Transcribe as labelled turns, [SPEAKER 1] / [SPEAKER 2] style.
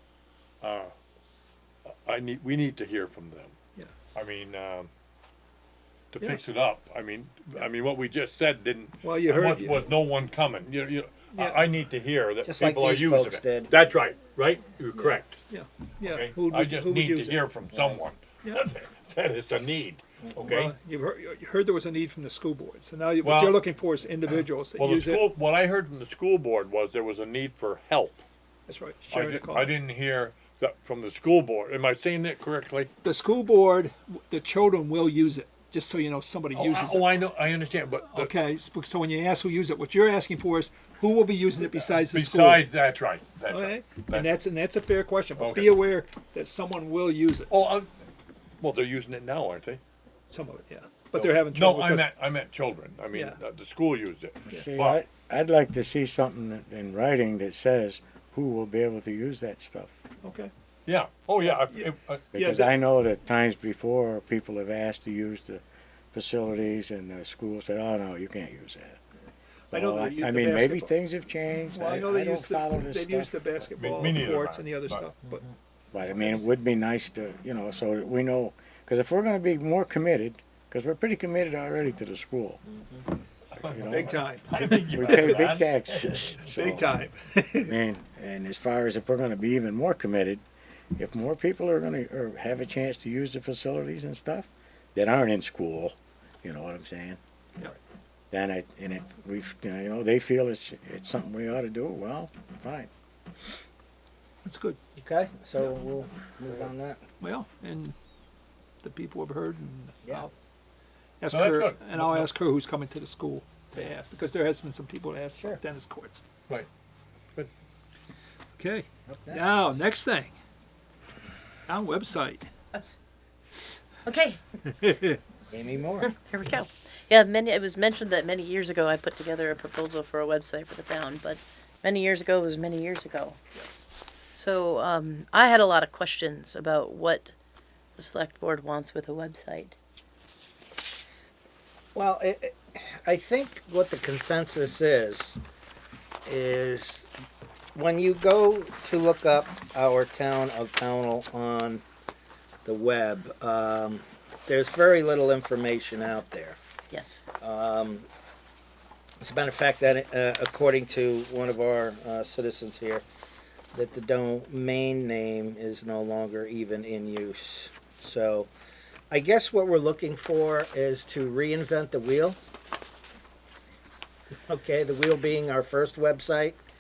[SPEAKER 1] uh, I need, we need to hear from them.
[SPEAKER 2] Yeah.
[SPEAKER 1] I mean, um, to fix it up, I mean, I mean, what we just said didn't.
[SPEAKER 2] Well, you heard-
[SPEAKER 1] Was, was no one coming, you, you,
[SPEAKER 2] Yeah.
[SPEAKER 1] I, I need to hear that
[SPEAKER 3] Just like
[SPEAKER 1] people are
[SPEAKER 3] these
[SPEAKER 1] using
[SPEAKER 3] folks
[SPEAKER 1] it.
[SPEAKER 3] did.
[SPEAKER 1] That's right, right? You're correct.
[SPEAKER 2] Yeah, yeah.
[SPEAKER 1] Okay,
[SPEAKER 2] Who would
[SPEAKER 1] I
[SPEAKER 2] we-
[SPEAKER 1] just
[SPEAKER 2] who would
[SPEAKER 1] need to
[SPEAKER 2] use it?
[SPEAKER 1] hear from someone.
[SPEAKER 2] Yeah.
[SPEAKER 1] That is a need, okay?
[SPEAKER 2] Well, You've heard, you heard there was a need from the school board, so now you- what
[SPEAKER 1] Well-
[SPEAKER 2] you're looking for is individuals that
[SPEAKER 1] Well, the
[SPEAKER 2] use it.
[SPEAKER 1] school, what I heard from the school board was there was a need for help.
[SPEAKER 2] That's right,
[SPEAKER 1] I
[SPEAKER 2] sharing the
[SPEAKER 1] didn't, I
[SPEAKER 2] cost.
[SPEAKER 1] didn't hear that from the school board. Am I saying that correctly?
[SPEAKER 2] The school board, the children will use it, just so you know, somebody
[SPEAKER 1] Oh, I,
[SPEAKER 2] uses
[SPEAKER 1] oh,
[SPEAKER 2] it.
[SPEAKER 1] I know, I understand, but the-
[SPEAKER 2] Okay, s- so when you ask who use it, what you're asking for is who will be using it besides the school?
[SPEAKER 1] besides, that's right, that's
[SPEAKER 2] Okay,
[SPEAKER 1] right.
[SPEAKER 2] and
[SPEAKER 1] That-
[SPEAKER 2] that's, and that's a fair question, but be
[SPEAKER 1] Okay.
[SPEAKER 2] aware that someone will use it,
[SPEAKER 1] Oh, I'm, well, they're using it now, aren't they?
[SPEAKER 2] some of it, yeah. But they're having trouble
[SPEAKER 1] No, I
[SPEAKER 2] because
[SPEAKER 1] meant, I meant children. I mean,
[SPEAKER 2] Yeah.
[SPEAKER 1] uh, the school used it.
[SPEAKER 3] See,
[SPEAKER 1] But-
[SPEAKER 3] I, I'd like to see something that- in writing that says who will be able to use that stuff.
[SPEAKER 2] Okay,
[SPEAKER 1] Yeah, oh, yeah, if- if- uh,
[SPEAKER 2] Yeah,
[SPEAKER 3] Because
[SPEAKER 2] that-
[SPEAKER 3] I know that times before, people have asked to use the facilities and the school said, oh, no, you can't use that.
[SPEAKER 2] I know
[SPEAKER 3] Well,
[SPEAKER 2] they
[SPEAKER 3] I
[SPEAKER 2] use
[SPEAKER 3] I
[SPEAKER 2] the
[SPEAKER 3] mean, maybe
[SPEAKER 2] basketball-
[SPEAKER 3] things have changed.
[SPEAKER 2] well,
[SPEAKER 3] I
[SPEAKER 2] I
[SPEAKER 3] I
[SPEAKER 2] know they
[SPEAKER 3] don't
[SPEAKER 2] use
[SPEAKER 3] follow
[SPEAKER 2] the,
[SPEAKER 3] this
[SPEAKER 2] they've used the
[SPEAKER 3] stuff.
[SPEAKER 2] basketball
[SPEAKER 1] me neither,
[SPEAKER 2] courts
[SPEAKER 1] Ryan,
[SPEAKER 2] and the other
[SPEAKER 1] but-
[SPEAKER 2] stuff, but,
[SPEAKER 3] But I mean, it would be nice to, you know, so that we know, because if we're gonna be more committed, because we're pretty committed already to the school. you know,
[SPEAKER 2] big time,
[SPEAKER 1] I think you
[SPEAKER 3] We
[SPEAKER 1] have
[SPEAKER 3] pay
[SPEAKER 1] that.
[SPEAKER 3] big taxes. so.
[SPEAKER 2] big time.
[SPEAKER 3] Man, and as far as if we're gonna be even more committed, if more people are gonna, or have a chance to use the facilities and stuff that aren't in school, you know what I'm saying?
[SPEAKER 2] Yep.
[SPEAKER 3] Then I, and if we've, you know, they feel it's, it's something we ought to do, well, fine.
[SPEAKER 2] That's good.
[SPEAKER 4] Okay, so we'll move on that.
[SPEAKER 2] Well, and the people have heard, and
[SPEAKER 4] Yeah.
[SPEAKER 2] I'll ask
[SPEAKER 1] No, that's
[SPEAKER 2] her,
[SPEAKER 1] good.
[SPEAKER 2] and I'll ask her who's coming to the school to ask, because there has been some people that asked about tennis courts.
[SPEAKER 1] Right. Good.
[SPEAKER 2] Okay,
[SPEAKER 4] Up next.
[SPEAKER 2] now, next thing, town website.
[SPEAKER 5] Oops. Okay,
[SPEAKER 4] Amy Moore.
[SPEAKER 5] here we go. Yeah, many. It was mentioned that many years ago I put together a proposal for a website for the town, but many years ago was many years ago. So um, I had a lot of questions about what the select board wants with a website.
[SPEAKER 4] Well, it, it- I think what the consensus is, is when you go to look up our town of Pownell on the web, um, there's very little information out there.
[SPEAKER 5] Yes.
[SPEAKER 4] As a matter of fact, that uh, according to one of our uh, citizens here, that the domain name is no longer even in use. So, I guess what we're looking for is to reinvent the wheel. Okay, the wheel being our first website